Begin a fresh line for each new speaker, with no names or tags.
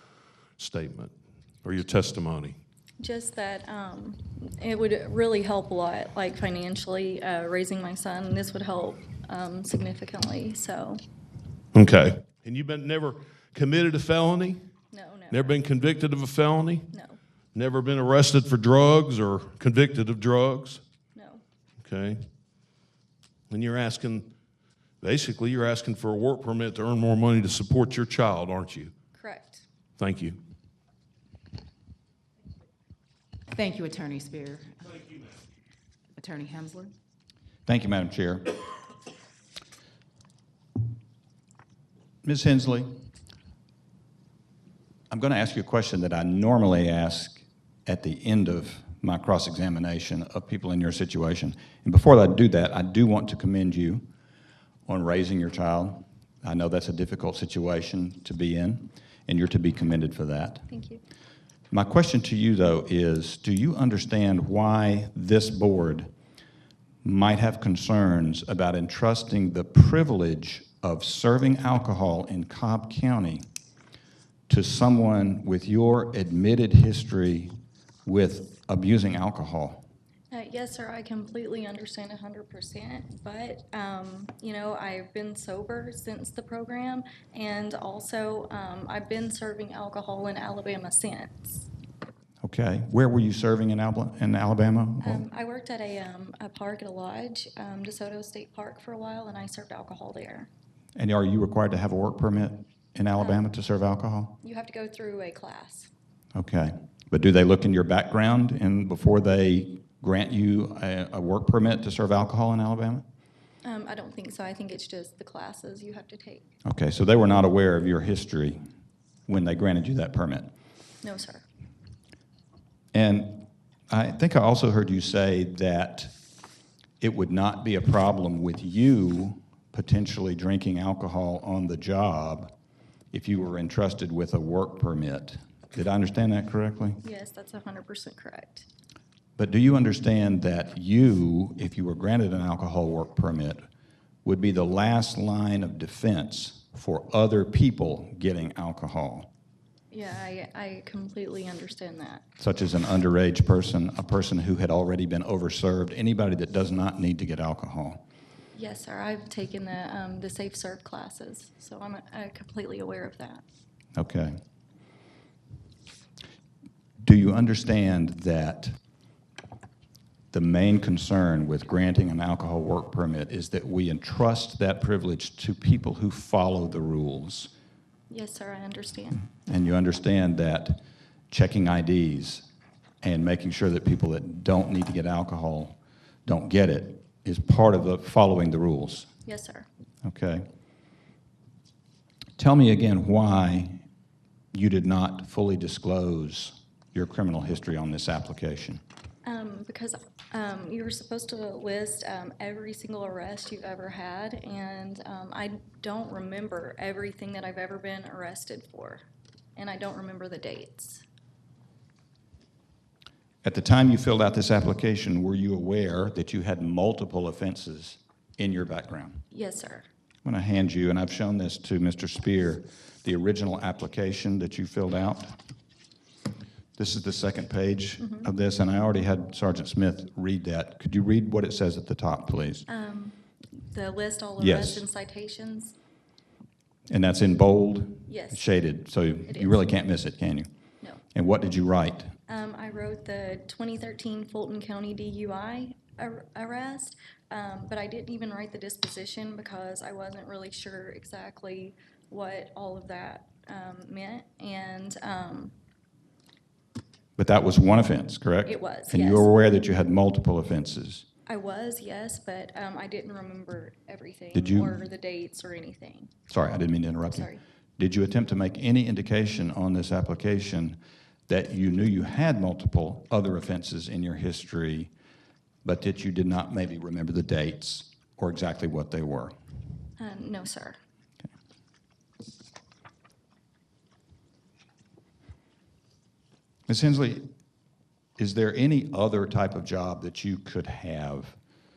statement or your testimony?
Just that um, it would really help a lot, like financially, uh, raising my son. This would help um, significantly, so,
Okay. And you've been never committed a felony?
no, no.
Never been convicted of a felony?
No,
Never been arrested for drugs or convicted of drugs?
no,
Okay. And you're asking, basically, you're asking for a work permit to earn more money to support your child, aren't you?
correct.
Thank you.
Thank you, Attorney Spear. Thank you, Attorney Hemsworth.
Thank you, Madam Chair. Ms. Hensley, I'm going to ask you a question that I normally ask at the end of my cross-examination of people in your situation. And before I do that, I do want to commend you on raising your child. I know that's a difficult situation to be in, and you're to be commended for that.
Thank you.
My question to you, though, is do you understand why this board might have concerns about entrusting the privilege of serving alcohol in Cobb County to someone with your admitted history with abusing alcohol?
Uh, Yes, sir, I completely understand hundred percent, but, um, you know, I've been sober since the program, and also, um, I've been serving alcohol in Alabama since.
Okay, where were you serving in Alba- in Alabama?
Um, I worked at a, um, a park at a lodge, um, DeSoto State Park for a while, and I served alcohol there.
And are you required to have a work permit in Alabama to serve alcohol?
You have to go through a class.
Okay. But do they look in your background and before they grant you a, a work permit to serve alcohol in Alabama?
Um, I don't think so. I think it's just the classes you have to take.
Okay, so they were not aware of your history when they granted you that permit.
No, sir.
And I think I also heard you say that it would not be a problem with you potentially drinking alcohol on the job if you were entrusted with a work permit. Did I understand that correctly?
Yes, that's hundred percent correct.
But do you understand that you, if you were granted an alcohol work permit, would be the last line of defense for other people getting alcohol,
Yeah, I, I completely understand that.
such as an underage person, a person who had already been overserved, anybody that does not need to get alcohol?
Yes, sir. I've taken the, um, the Safe Serve classes, so I'm, uh, completely aware of that.
Okay. Do you understand that the main concern with granting an alcohol work permit is that we entrust that privilege to people who follow the rules?
Yes, sir, I understand.
And you understand that checking IDs and making sure that people that don't need to get alcohol don't get it is part of the following the rules,
Yes, sir.
okay? Tell me again why you did not fully disclose your criminal history on this application.
Um, because, um, you were supposed to list, um, every single arrest you've ever had, and, um, I don't remember everything that I've ever been arrested for, and I don't remember the dates.
At the time you filled out this application, were you aware that you had multiple offenses in your background?
Yes, sir.
I'm going to hand you, and I've shown this to Mr. Spear, the original application that you filled out. This is the second page of this, and I already had Sergeant Smith read that. Could you read what it says at the top, please?
Um, The list, all
Yes.
arrests and citations?
And that's in bold?
Yes.
Shaded, so
is.
you really can't miss it, can you?
No.
And what did you write?
Um, I wrote the 2013 Fulton County DUI ar- arrest, um, but I didn't even write the disposition because I wasn't really sure exactly what all of that um, meant. And um,
But that was one offense, correct?
It was,
And
yes.
you were aware that you had multiple offenses?
I was, yes, but um, I didn't remember everything
Did you-
or the dates or anything.
Sorry, I didn't mean to interrupt you.
Sorry.
Did you attempt to make any indication on this application that you knew you had multiple other offenses in your history, but that you did not maybe remember the dates or exactly what they were?
Uh, no, sir.
Ms. Hensley, is there any other type of job that you could have